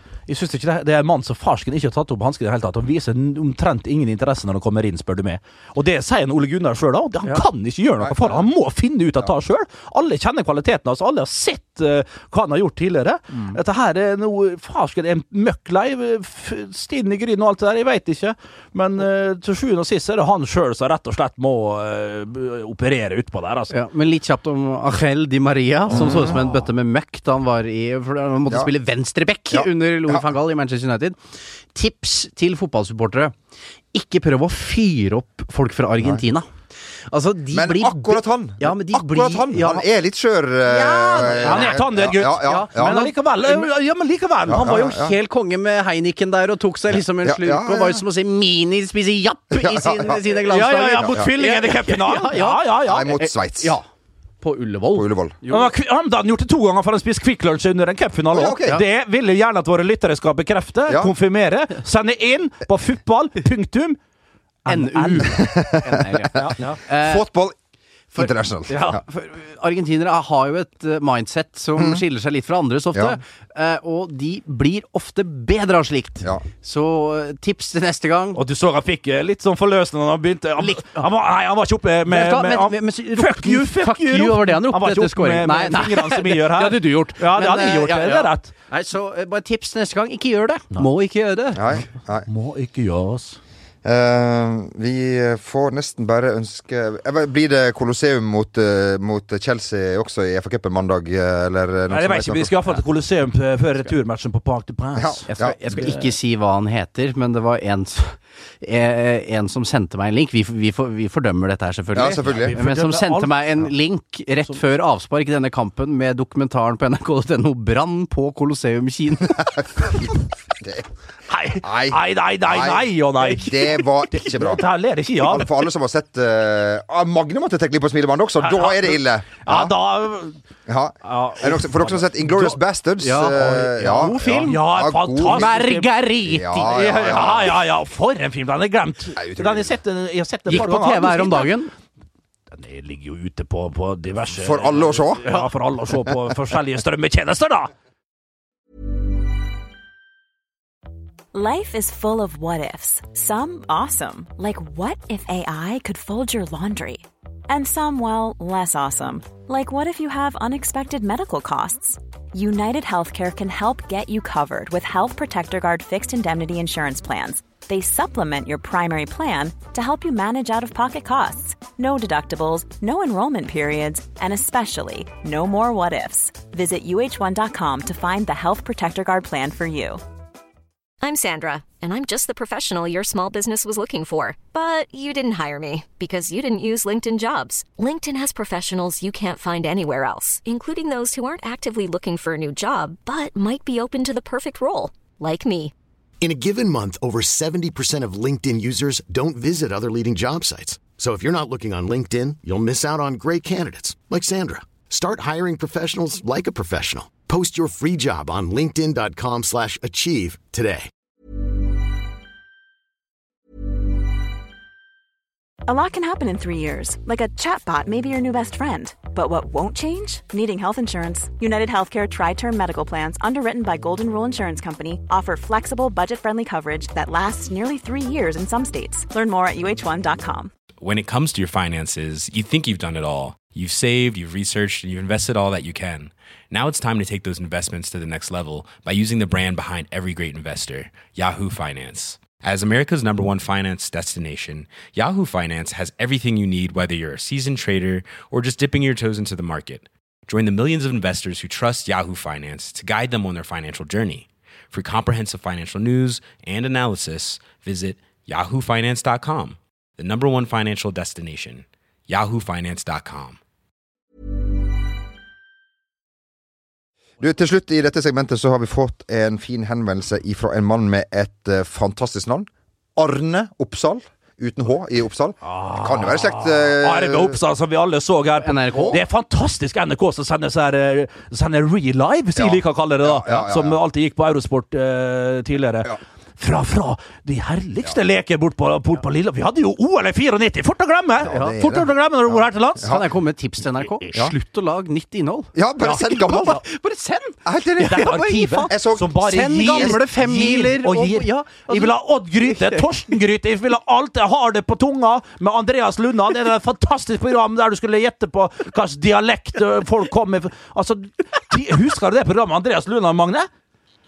Jeg synes ikke Det Det er en mann som farsken ikke har tatt opp hansken i det hele tatt. Han viser n- omtrent ingen interesse når han kommer inn, spør du meg. Og det sier en Ole Gunnar sjøl òg. Han kan ikke gjøre noe for det. Han må finne ut av det sjøl. Alle kjenner kvaliteten hans. Alle har sett eh, hva han har gjort tidligere. Mm. Dette her er noe Farsken er møkk lei. f- Stinn i grynen og alt det der. Jeg veit ikke. Men eh, til sjuende og sist er det han sjøl som rett og slett må eh, b- operere utpå der, altså. Ja, men litt kjapt om Angel Di Maria, som så ut som en bøtte med møkk da han var i For han måtte Ja. spille venstreback Ja. under Louis Ja. van Gaal i Manchester United. Tips til fotballsupportere. Ikke prøv å fyre opp folk fra Argentina. Altså, de Men blir akkurat han! Ja, men de akkurat blir- han! ja. Han er litt skjør. eh, Ja, Han er tander, gutt. Ja, ja, ja, Men likevel, eh, ja, men likevel. Han var jo Ja, ja, ja. helt konge med Heineken der og tok seg liksom en Ja, slurk ja, ja, og var ja. jo som å si mini spise japp i Ja, ja, sin, ja. Ja, sine glansdager. ja, ja, mot Ja, ja. Tvillingedekepfinalen. Ja, ja. Ja, ja, ja. Nei, mot Sveits. Ja. På Ullevål. På Ullevål. Han har kvi- han hadde gjort det to ganger for han spiste Kvikk Lunsj under en cupfinale. Ja, ok. Det ville jeg gjerne at våre lyttere skal bekrefte, Ja. konfirmere, sende inn på fotball, punktum, NU. NL, ja. ja. Football International. Ja. For uh, argentinere har jo et eh, mindset som skiller seg litt fra andres ofte. Mhm. Ja. eh, Og de blir ofte bedre av slikt. Ja. Så eh, tips til neste gang. Og du så han fikk eh, litt sånn forløsende når han begynte. Han, Litt. han, var, nei, han var ikke oppe eh, med, Vet du hva? med Men- han- men- men så ropte Fuck han- you, fuck, fuck you! you, var det han ropte var ikke etter oppe scoring. med, Nei, med nei. fingrene som vi gjør her. Det hadde du gjort. Ja, det Men, hadde jeg eh, gjort. ja, det, ja. Det er rett. Nei, så eh, bare tips neste gang. Ikke gjør det. Må ikke gjøre det. Nei, nei. Må ikke gjøres. Eh, vi får nesten bare ønske Eh, men Blir det Colosseum mot, eh, mot Chelsea også i FA-cupen mandag, eh, eller eh, noen Nei, jeg som vet ikke, noe? Vi skal iallfall til Colosseum eh, før returmatchen på Park de Prince. Ja. Jeg skal, jeg skal ikke si hva han heter, men det var en, s- eh, en som sendte meg en link. Vi, f- vi, for, vi fordømmer dette her, selvfølgelig. Ja, selvfølgelig. Men som Fordømmer alt. sendte meg en link rett før avspark i denne kampen med dokumentaren på nrk.no 'Brann på Colosseum Kino'. Det, Nei, Nei. nei, nei, nei, nei og nei. det var ikke bra. Dette her ler ikke jeg av. For alle som har sett eh, ah, Magne måtte trekke litt på smilebåndet også. Da er det ille. Ja, da Ja. Ja. Er det også, for dere som har sett Inglorious Bastards Ja, eh, ja, god film. Ja, god fantastisk. film. Margarite! Ja, ja, ja, ja. ja, ja. For en film! Den er glemt. Nei, utrolig. Den har jeg sett, jeg har sett den Gikk på TV her om dagen. Den ligger jo ute på, på diverse For alle å se? Ja, for alle å se på forskjellige strømmetjenester, da! Life is full of what ifs. Some awesome, like what if AI could fold your laundry? And some, well, less awesome, like what if you have unexpected medical costs? United Healthcare can help get you covered with Health Protector Guard fixed indemnity insurance plans. They supplement your primary plan to help you manage out of pocket costs. No deductibles, no enrollment periods, and especially no more what ifs. Visit uh1.com to find the Health Protector Guard plan for you. I'm Sandra, and I'm just the professional your small business was looking for. But you didn't hire me because you didn't use LinkedIn jobs. LinkedIn has professionals you can't find anywhere else, including those who aren't actively looking for a new job but might be open to the perfect role, like me. In a given month, over 70% of LinkedIn users don't visit other leading job sites. So if you're not looking on LinkedIn, you'll miss out on great candidates like Sandra. Start hiring professionals like a professional. Post your free job on linkedin.com/achieve slash achieve today. A lot can happen in three years, like a chatbot may be your new best friend. But what won't change? Needing health insurance. United Healthcare Tri Term Medical Plans, underwritten by Golden Rule Insurance Company, offer flexible, budget friendly coverage that lasts nearly three years in some states. Learn more at uh1.com. When it comes to your finances, you think you've done it all. You've saved, you've researched, and you've invested all that you can. Now it's time to take those investments to the next level by using the brand behind every great investor, Yahoo Finance. As America's number one finance destination, Yahoo Finance has everything you need, whether you're a seasoned trader or just dipping your toes into the market. Join the millions of investors who trust Yahoo Finance to guide them on their financial journey. For comprehensive financial news and analysis, visit yahoofinance.com, the number one financial destination, yahoofinance.com. Du, til slutt i dette segmentet så har vi fått en fin henvendelse fra en mann med et eh, fantastisk navn. Arne Oppsal. Uten H i Oppsal. Det kan jo være slekt eh, Arve Ah, Oppsal, altså, som vi alle så her. på- NRK. Det er fantastisk NRK som sender, så her, eh, sender Real Live, som Ja. jeg liker å kalle det, da. Ja, ja, ja, Som ja. alltid gikk på Eurosport eh, tidligere. Ja. Fra, fra de herligste leker bort på, bort på Lilla Vi hadde jo E OL i 94! Fort å glemme! Ja, det er Fort å det. glemme når du bor her til lands! Kan jeg komme med et tips til NRK? Slutt å lage nytt innhold. Ja, bare send gammelt. Bare, bare send! Jeg er helt enig. Det er Bare gi faen. arkivet Jeg så- som bare Send gir, gamle femmiler gir og og- gir. ja, altså- jeg vil ha Odd Gryte, Torsten Gryte, jeg vil ha alt jeg har det på tunga med Andreas Lundan. Det er et fantastisk program der du skulle gjette på hvilken dialekt ø, folk kom med. Altså, de, husker du det programmet Andreas Lundan, Magne?